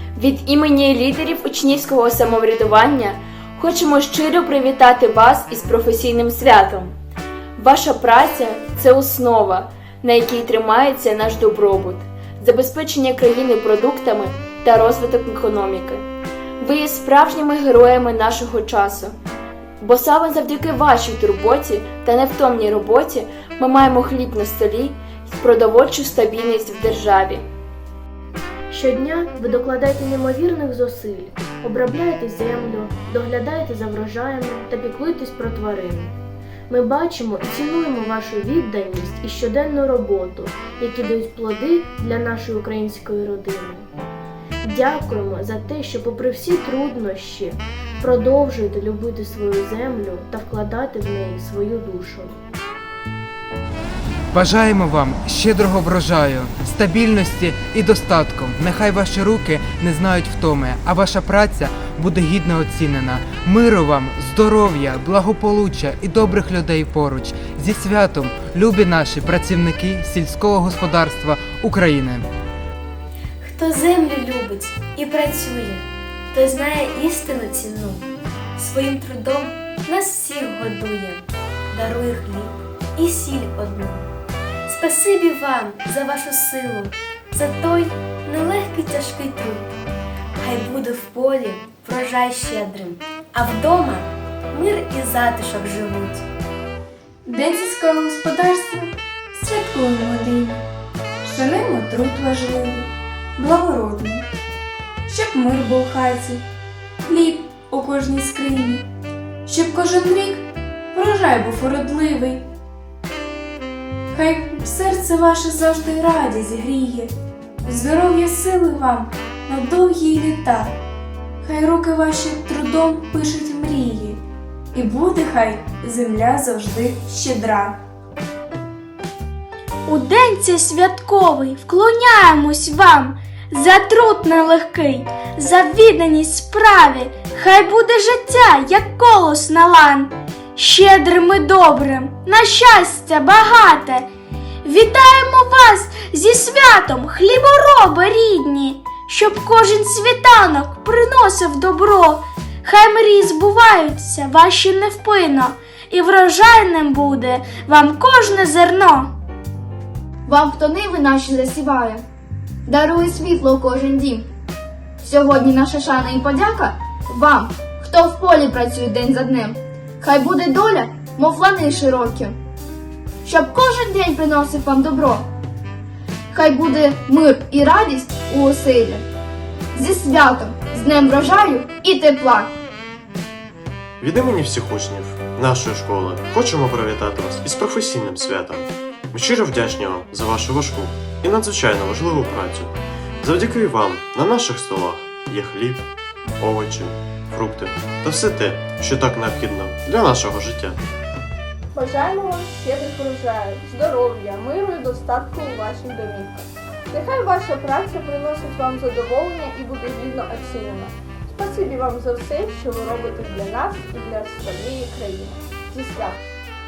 від імені лідерів учнівського самоврядування хочемо щиро привітати вас із професійним святом. Ваша праця це основа, на якій тримається наш добробут, забезпечення країни продуктами та розвиток економіки. Ви є справжніми героями нашого часу. Бо саме завдяки вашій турботі та невтомній роботі ми маємо хліб на столі продовольчу стабільність в державі. Щодня ви докладаєте неймовірних зусиль, обробляєте землю, доглядаєте за врожаями та піклуєтесь про тварин. Ми бачимо і цінуємо вашу відданість і щоденну роботу, які дають плоди для нашої української родини. Дякуємо за те, що, попри всі труднощі, продовжуєте любити свою землю та вкладати в неї свою душу. Бажаємо вам щедрого врожаю, стабільності і достатку. Нехай ваші руки не знають втоми, а ваша праця буде гідно оцінена. Миру вам, здоров'я, благополуччя і добрих людей поруч. Зі святом, любі наші працівники сільського господарства України. Хто землю любить і працює, той знає істину ціну. Своїм трудом нас всіх годує, дарує хліб і сіль одну. Спасибі вам за вашу силу, за той нелегкий тяжкий труд. Хай буде в полі врожай щедрим, а вдома мир і затишок живуть. День сільського господарства святкуємо день, шануємо труд важливий, благородний, щоб мир був в хаті, хліб у кожній скрині, щоб кожен рік врожай був уродливий. Хай серце ваше завжди радість гріє, здоров'я сили вам на довгі літа, хай руки ваші трудом пишуть мрії, і буде хай земля завжди щедра. У день цей святковий вклоняємось вам за труд нелегкий, за відданість справі, хай буде життя, як колос на лан, щедрим і добрим, на щастя багате. Вітаємо вас зі святом, хлібороби рідні, щоб кожен світанок приносив добро. Хай мрії збуваються ваші невпинно, і врожайним буде вам кожне зерно. Вам хто ниви наші засіває, дарує світло у кожен дім. Сьогодні наша шана і подяка вам, хто в полі працює день за днем. Хай буде доля, мов лани широкі, щоб кожен день приносив вам добро. Хай буде мир і радість у оселі. Зі святом, з днем врожаю і тепла. Від імені всіх учнів нашої школи хочемо привітати вас із професійним святом. Ми щиро вдячні вам за вашу важку і надзвичайно важливу працю. Завдяки вам на наших столах є хліб, овочі, фрукти та все те, що так необхідно для нашого життя. Бажаємо вам щедрих врожаїв, здоров'я, миру і достатку у ваших домівках. Нехай ваша праця приносить вам задоволення і буде гідно оцінена. Спасибі вам за все, що ви робите для нас і для своєї країни. Зі свят!